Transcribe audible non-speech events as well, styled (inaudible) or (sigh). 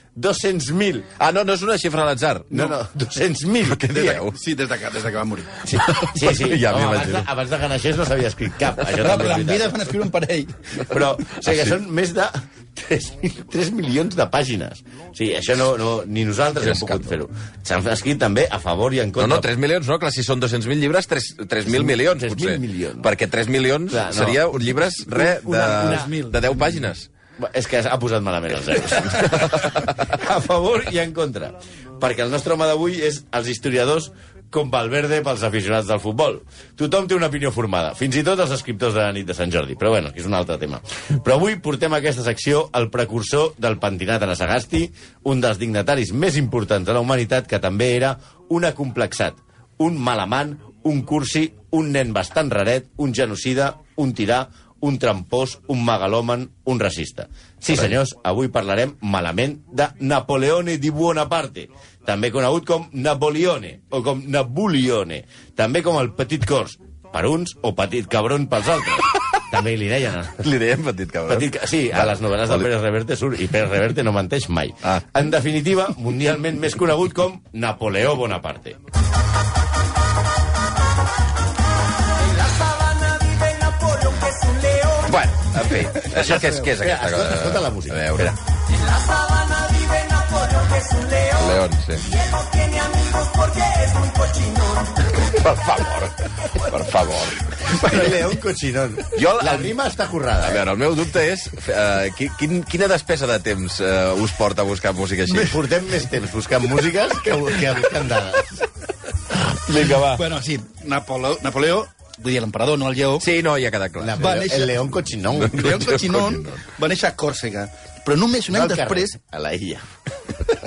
200.000. Ah, no, no és una xifra a l'atzar. No, no, (laughs) 200.000. Què dieu? Sí, des de, que, des de que va morir. Sí, sí. sí. (laughs) Ja Home, m'imagino. abans, de, abans de que naixés no s'havia escrit cap. Això també però en vida van escriure un parell. Però, o sigui, que són més de 3, 3 milions de pàgines. O sigui, això no, no ni nosaltres hem pogut fer-ho. S'han escrit també a favor i en No, contra. no, 3 milions no, clar, si són 200.000 llibres, 3 3.000 milions, 3.000 potser. milions. Perquè 3 milions Clar, no. seria un llibres, res, de, Una- una- de 10 pàgines. És que ha posat malament els zeros. (laughs) a favor i en contra. Perquè el nostre home d'avui és els historiadors com Valverde pels aficionats del futbol. Tothom té una opinió formada, fins i tot els escriptors de la nit de Sant Jordi. Però bueno, és un altre tema. Però avui portem a aquesta secció el precursor del pentinat en Sagasti, un dels dignataris més importants de la humanitat que també era un acomplexat, un malamant, un cursi, un nen bastant raret, un genocida, un tirà, un trampós, un megalòman, un racista. Sí, senyors, avui parlarem malament de Napoleone di Buonaparte, també conegut com Napoleone o com Nabulione, també com el Petit Cors, per uns, o Petit Cabron pels altres. (laughs) També li deien... Li deien petit cabrón. Petit, ca- sí, a les novel·les de Pérez Reverte surt, i Pérez Reverte no menteix mai. Ah. En definitiva, mundialment més conegut com Napoleó Bonaparte. En fi, això què és, què és Mira, aquesta escolta, escolta la música. A veure. León, sí. Per (laughs) favor, per favor. El León Cochinón. Jo- La rima està currada. A Eh? veure, el meu dubte és uh, quin, quina despesa de temps uh, us porta a buscar música així? Portem més temps buscant músiques que, que buscant dades. Vinga, va. Bueno, sí, Napoleó, Napoleó vull dir l'emperador, no el lleó, Sí, no, ja ha quedat clar. La, Va néixer- el León Cochinón. León Cochinón va néixer a Còrsega, però només un No any carrer, després... a la illa. (laughs)